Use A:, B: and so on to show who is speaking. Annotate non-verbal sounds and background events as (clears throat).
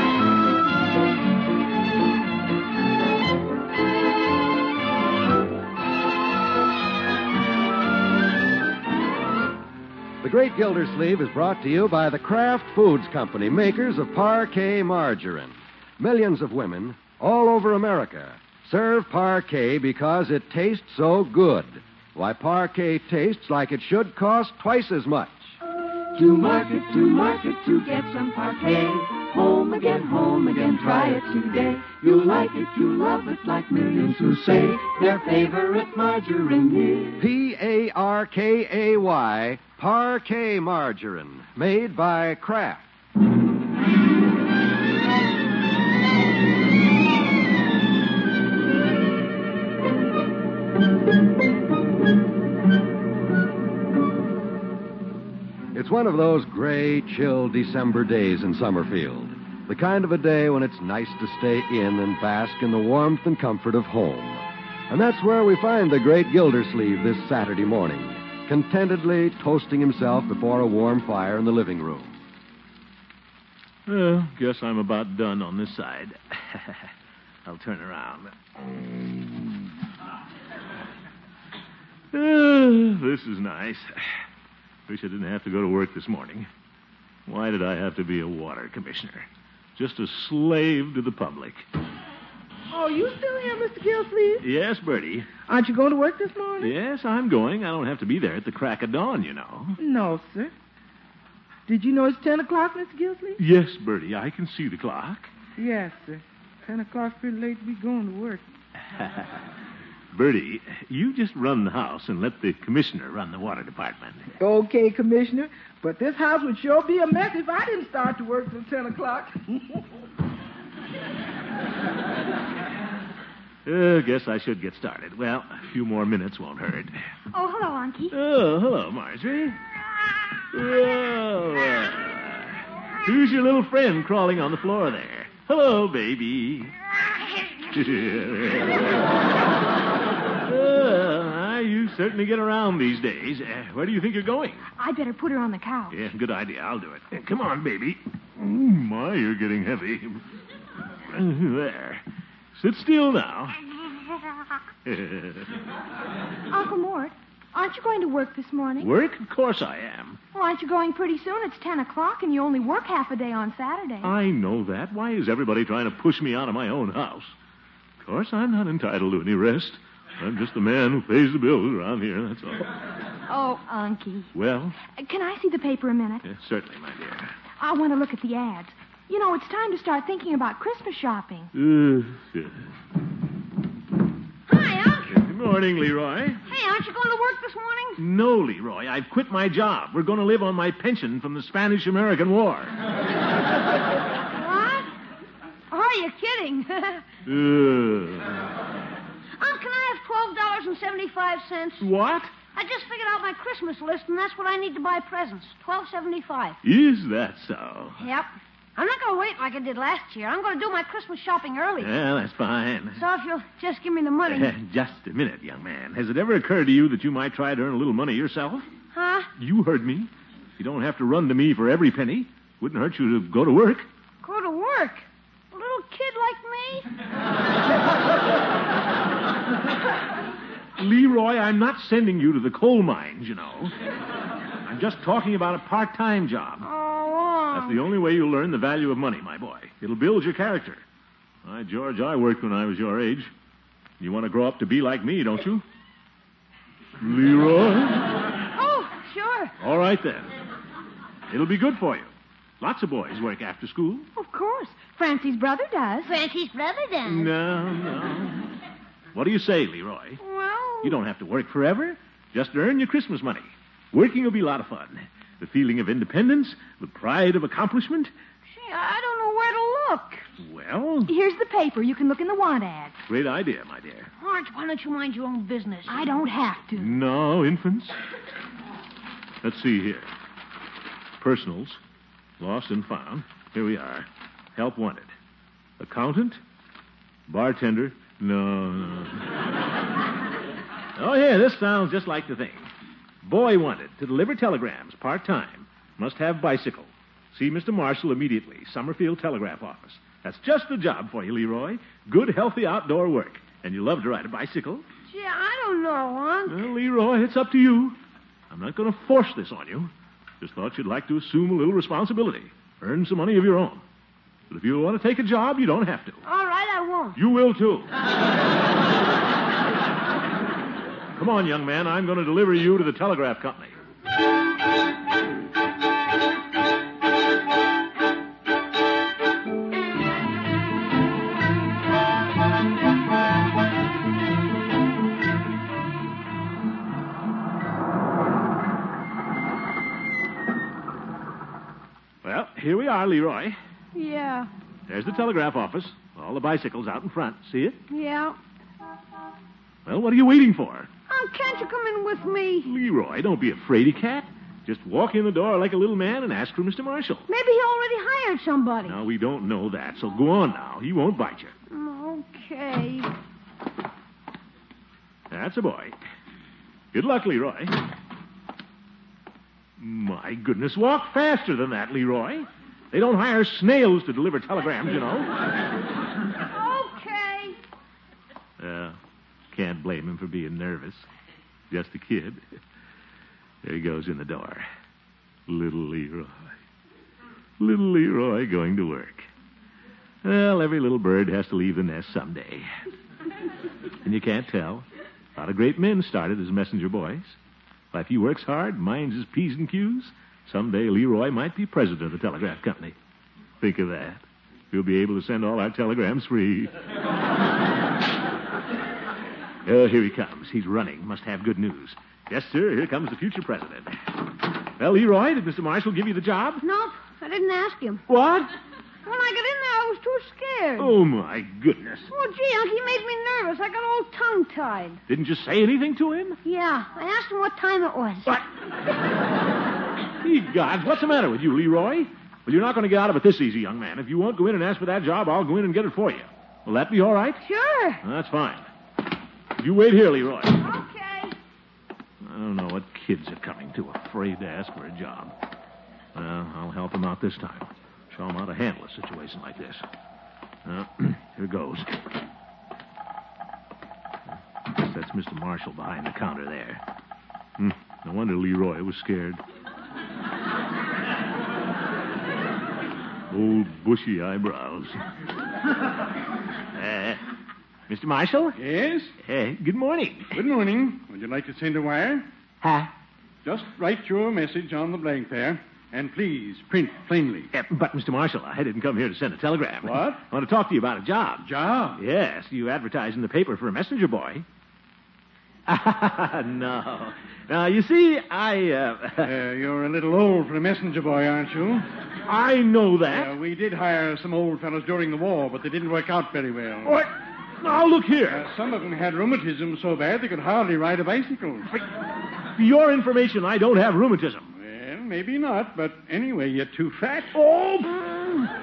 A: The Great Gildersleeve is brought to you by the Kraft Foods Company, makers of parquet margarine. Millions of women all over America serve parquet because it tastes so good. Why, parquet tastes like it should cost twice as much.
B: To market, to market, to get some parquet. Home again, home again, try it today. You'll like it, you love it, like millions who say their favorite margarine is.
A: P A R K A Y, parquet margarine, made by Kraft. It's one of those gray, chill December days in Summerfield. The kind of a day when it's nice to stay in and bask in the warmth and comfort of home. And that's where we find the great Gildersleeve this Saturday morning, contentedly toasting himself before a warm fire in the living room.
C: Well, guess I'm about done on this side. (laughs) I'll turn around. Ah, this is nice. Wish I didn't have to go to work this morning. Why did I have to be a water commissioner? Just a slave to the public.
D: Oh, you still here, Mr. Gilsleeve?
C: Yes, Bertie.
D: Aren't you going to work this morning?
C: Yes, I'm going. I don't have to be there at the crack of dawn, you know.
D: No, sir. Did you know it's 10 o'clock, Mr. Gilsleeve?
C: Yes, Bertie, I can see the clock. (laughs)
D: Yes, sir. 10 o'clock's pretty late to be going to work.
C: Bertie, you just run the house and let the commissioner run the water department.
D: Okay, Commissioner, but this house would sure be a mess if I didn't start to work till 10 o'clock. (laughs) Oh,
C: Uh, guess I should get started. Well, a few more minutes won't hurt.
E: Oh, hello, Unky.
C: Oh, hello, Marjorie. Well, well. Who's your little friend crawling on the floor there? Hello, baby. Uh, you certainly get around these days. Uh, where do you think you're going?
E: I'd better put her on the
F: (laughs)
E: couch.
C: Yeah, good idea. I'll do it. Uh, Come on, baby. Oh, my, you're getting heavy. Uh, There. Sit still now. (laughs)
E: Uncle Mort, aren't you going to work this morning?
C: Work? Of course I am.
E: Well, aren't you going pretty soon? It's 10 o'clock, and you only work half a day on Saturday.
C: I know that. Why is everybody trying to push me out of my own house? Of course, I'm not entitled to any rest. I'm just the man who pays the bills around here, that's all.
E: Oh, Unky.
C: Well,
E: Uh, Can I see the paper a minute?
C: yeah, certainly, my dear.
E: I want to look at the ads. You know, it's time to start thinking about Christmas shopping.
C: Uh, yeah.
F: Hi, Unc.
C: Good morning, Leroy.
F: Hey, aren't you going to work
C: (laughs)
F: this morning?
C: No, Leroy, I've quit my job. We're going to live on my pension from the Spanish American War.
F: What? Are you kidding? (laughs) Unc,
C: Uh,
F: can I have $12.75?
C: what?
F: I just figured out my Christmas list, and that's what I need to buy presents. Twelve seventy-five.
C: Is that so?
F: Yep. I'm not going to wait like I did last year. I'm going to do my Christmas shopping early.
C: Well, that's fine.
F: So if you'll just give me the money,
C: (laughs) Just a minute, young man. Has it ever occurred to you that you might try to earn a little money yourself?
F: huh?
C: You heard me. You don't have to run to me for every penny. Wouldn't hurt you to go to work.
F: Go to work. A little kid like me?
C: Leroy, I'm not sending you to the coal mines, you know. I'm just talking about a part time job.
F: Oh,
C: That's the only way you'll learn the value of money, my boy. It'll build your character. Why, George, I worked when I was your age. You want to grow up to be like me, don't you? Leroy?
F: oh, sure,
C: All right, then. It'll be good for you. Lots of boys work after school.
E: Of course. Francie's brother does.
F: Francie's brother does.
C: No, no. What do you say, Leroy?
F: Well,
C: You don't have to work forever. Just earn your Christmas money. Working will be a lot of fun. The feeling of independence, the pride of accomplishment.
F: gee, I don't know where to look.
C: Well,
E: Here's the paper. You can look in the want ads.
C: great idea, my dear.
F: Orange, why don't you mind your own business?
E: I don't have to.
C: No, infants. Let's see here. Personals, lost and found. Here we are. Help wanted. Accountant? Bartender? No, no. oh, yeah, this sounds just like the thing. Boy wanted to deliver telegrams part time. Must have bicycle. See Mr. Marshall immediately. Summerfield Telegraph Office. That's just the job for you, Leroy. Good, healthy outdoor work. And you love to ride a bicycle.
F: Gee, I don't know, Unc.
C: Well, Leroy, it's up to you. I'm not going to force this on you. Just thought you'd like to assume a little responsibility, earn some money of your own. But if you want to take a job, you don't have to.
F: All right, I won't.
C: You will too. Come on, young man. I'm going to deliver you to the telegraph company. Well, Here we are, Leroy.
F: Yeah,
C: There's the telegraph office. All the bicycles out in front. See it?
F: yeah.
C: Well, what are you waiting for?
F: Unc, can't you come in with me?
C: Leroy, don't be afraid, of cat. Just walk in the door like a little man and ask for Mr. Marshall.
F: Maybe he already hired somebody.
C: Now, we don't know that, so go on now. He won't bite you.
F: Okay.
C: That's a boy. Good luck, Leroy. My goodness, walk faster than that, Leroy. They don't hire snails to deliver telegrams, you know.
F: Okay.
C: Uh, can't blame him for being nervous. Just a kid. There he goes in the door. Little Leroy. Little Leroy going to work. Well, every little bird has to leave the nest someday. and you can't tell. A lot of great men started as messenger boys. Why, if he works hard, minds his P's and Q's, someday Leroy might be president of the telegraph company. Think of that. We'll be able to send all our telegrams free. Oh, here he comes. He's running. Must have good news. Yes, sir. Here comes the future president. Well, Leroy, did Mr. Marshall give you the job?
F: Nope, I didn't ask him.
C: What?
F: When I got in there, I was too scared.
C: Oh, my goodness.
F: Well, gee, Unc, he made me nervous. I got all tongue-tied.
C: Didn't you say anything to him?
F: Yeah, I asked him what time it was.
C: What? Ye gods, what's the matter with you, Leroy? Well, you're not going to get out of it this easy, young man. If you won't go in and ask for that job, I'll go in and get it for you. Will that be all right? (laughs)
F: Sure.
C: That's fine. You wait here, Leroy. I
F: Okay.
C: don't know what kids are coming to, afraid to ask for a job. Well, I'll help him out this time. Show him how to handle a situation like this. Uh, (clears throat) here goes. Guess that's Mr. Marshall behind the counter there. Hmm, no wonder Leroy was (laughs) scared. Old bushy eyebrows. Uh, Mr. Marshall?
G: Yes?
C: Hey, good morning.
G: Good morning. Would you like to send a wire?
C: Huh?
G: Just write your message on the blank there, and please print plainly.
C: Yeah, but, Mr. Marshall, I didn't come here to send a telegram.
G: What?
C: I want to talk to you about a job.
G: Job.
C: Yes, you advertised in the paper for a messenger boy. (laughs) no. Now, Uh, you see, I,
G: Uh,
C: uh,
G: you're a little old for a messenger boy, aren't you?
C: I know
G: Uh,
C: that.
G: we did hire some old fellows during the war, but they didn't work out very well.
C: What? Now, look
G: Uh,
C: here.
G: some of them had rheumatism so bad they could hardly ride a bicycle.
C: For your information, I don't have rheumatism.
G: Well, maybe not, but anyway, you're too fat.
C: Oh,